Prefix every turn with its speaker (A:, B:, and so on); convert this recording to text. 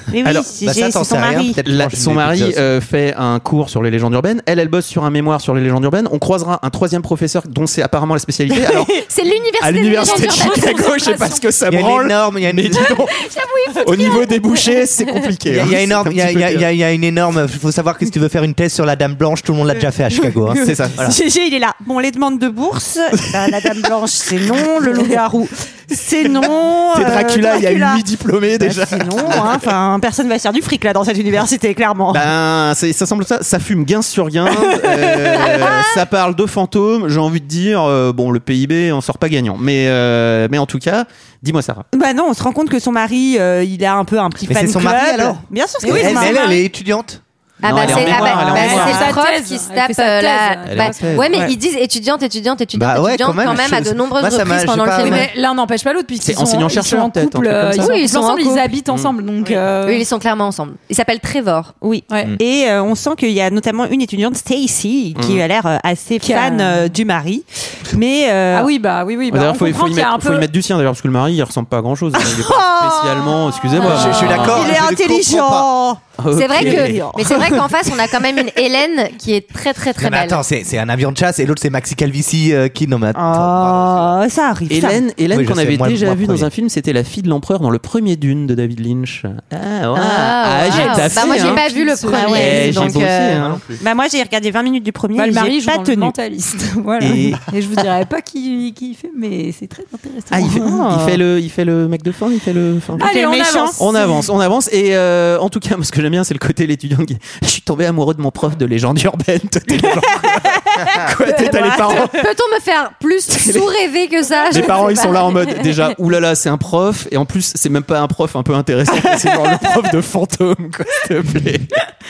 A: Mais oui,
B: Alors,
A: c'est
C: bah, ça,
A: c'est
C: t'en
A: son
C: sais rien,
A: mari.
C: peut-être.
B: la-
C: Mange une
B: son
C: des
B: mari
C: pizzas.
B: euh, fait un cours sur les légendes urbaines. Elle, elle bosse sur un mémoire sur les légendes urbaines. On croisera un troisième professeur dont c'est apparemment la spécialité. Alors,
D: c'est l'université
B: à l'université
D: des
B: de
D: légendes urbaines.
B: Chicago, je sais pas ce que ça
C: Il y a une
B: branle.
C: énorme, il y a une,
B: Mais dis donc, au niveau des bouchées, c'est
C: il
B: compliqué.
C: y a-
B: hein.
C: il y a
B: C'est
C: énorme,
B: un
C: il y a-
B: petit peu
C: il y a- il y
B: clair.
C: a- il y a une énorme. Faut savoir que si tu veux faire une thèse sur la Dame Blanche, tout le monde l'a déjà fait à Chicago. hein.
B: C'est ça.
C: Voilà.
A: GG, il est là. Bon, les demandes de bourse, Bah, la, la dame blanche, c'est non. Le loup-garou, c'est non.
B: T'es
A: euh,
B: Dracula, il y
A: Dracula.
B: a 8 diplômés
A: Bah,
B: déjà.
A: C'est non. hein. Enfin, personne va se faire du fric là dans cette université, clairement.
B: Ben, c'est- ça semble ça, ça fume gain sur gain, euh, ça parle de fantômes, j'ai envie de dire, euh, bon, le PIB en sort pas gagnant. Mais, euh, mais en tout cas, dis-moi Sarah.
A: Bah non, on se rend compte que son mari, euh, il a un peu un petit
C: Mais
A: fan
C: c'est son
A: club.
C: mari, alors
A: Bien sûr,
C: Et
A: c'est oui,
C: elle,
A: son
C: elle,
A: mari.
C: elle est étudiante.
D: Ah
B: Non,
D: bah
B: elle est en
D: c'est ah
B: mémoire,
D: bah,
B: elle est en
D: bah,
B: mémoire.
D: c'est
E: Elle fait
D: sa
E: sa
D: prof
E: thèse,
D: qui se
E: elle fait
D: tape
E: sa
D: euh, la.
E: thèse. Elle est
D: bah,
E: en thèse.
D: ouais, mais
A: Ouais.
D: ils disent étudiante, étudiante, étudiante,
C: Bah ouais,
D: étudiante
C: quand même,
D: quand même
C: je-
D: à de nombreuses
C: moi, ça m'a-
D: reprises
C: je
D: pendant
C: sais
D: le
C: pas,
E: Oui,
D: film.
E: mais l'un n'empêche pas l'autre puisqu'ils
B: C'est
E: sont, ils sont
B: enseignant-chercheur,
E: en
B: peut-être, un
E: couple,
B: truc comme
E: euh,
B: ça.
E: ils sont
D: Oui,
E: en
D: ils
E: couple
D: sont en
E: ensemble, ils
D: couple.
E: habitent ensemble, donc euh,
D: Oui, ils sont clairement ensemble. Il s'appelle Trevor.
A: Oui.
E: Ouais. Mm.
A: Et euh, on sent qu'il y a notamment une étudiante, Stacy,
D: Mm.
A: qui a l'air euh, assez
E: Qui a-
A: fan euh, du mari. Mais euh,
E: ah oui bah oui oui. Bah,
B: D'ailleurs,
E: on
B: faut, faut
E: comprend
B: y
E: qu'il y a
B: mettre-
E: un
B: faut y
E: peu.
B: mettre du sien d'ailleurs, parce que le mari il ressemble pas à grand chose. Il est pas spécialement, excusez-moi.
C: Je- je suis d'accord.
A: il
C: je
A: est
C: le comprends
A: intelligent.
B: Ok.
D: C'est vrai que, mais c'est vrai qu'en face, on a quand même une Hélène qui est très très très
C: Non, mais
D: belle.
C: attends, c'est c'est un avion de chasse et l'autre c'est Maxi Calvici euh, qui non mais
B: Ah,
C: attends, pardon.
A: Oh, ça arrive. ça
B: Hélène, Hélène
C: Oui, je
B: qu'on
C: sais,
B: avait
C: moi-
B: déjà
C: moi
B: vue dans
C: premier.
B: un film, c'était la fille de l'empereur dans le premier Dune de David Lynch. Ah, ouais.
D: Ah,
B: Ah, j'ai
D: wow.
B: ta
D: Bah,
B: fille,
D: moi, j'ai
B: hein.
D: pas vu le premier.
A: Ah ouais,
B: Eh, j'ai
D: donc,
B: bossé,
D: euh,
B: hein.
A: Bah moi j'ai regardé 20 minutes du premier,
E: Bah,
A: et
E: le mari
A: j'ai
E: joue
A: pas
E: dans le
A: tenu.
E: mentaliste, voilà.
B: Et-
E: Et... je vous dirais pas qui qui il fait, mais c'est très intéressant.
B: Ah, il fait, il fait le, il fait le mec de fin, il fait le. enfin,
E: Allez,
A: Quel
E: on
A: méchant.
E: avance.
B: On avance, on avance. Et euh, en tout cas, moi, ce que j'aime bien, c'est le côté l'étudiant qui. Je suis tombé amoureux de mon prof de légende urbaine. Toi, t'es genre, quoi Quoi, t'es- t'as les parents
D: Peut-on me faire plus sous-rêver que ça Ah, Je
B: les
D: ne
B: parents,
D: sais
B: ils
D: pas.
B: sont là en mode déjà, oulala, c'est un prof, et en plus, c'est même pas un prof un peu intéressant, c'est genre le prof de fantôme, quoi, s'il te plaît.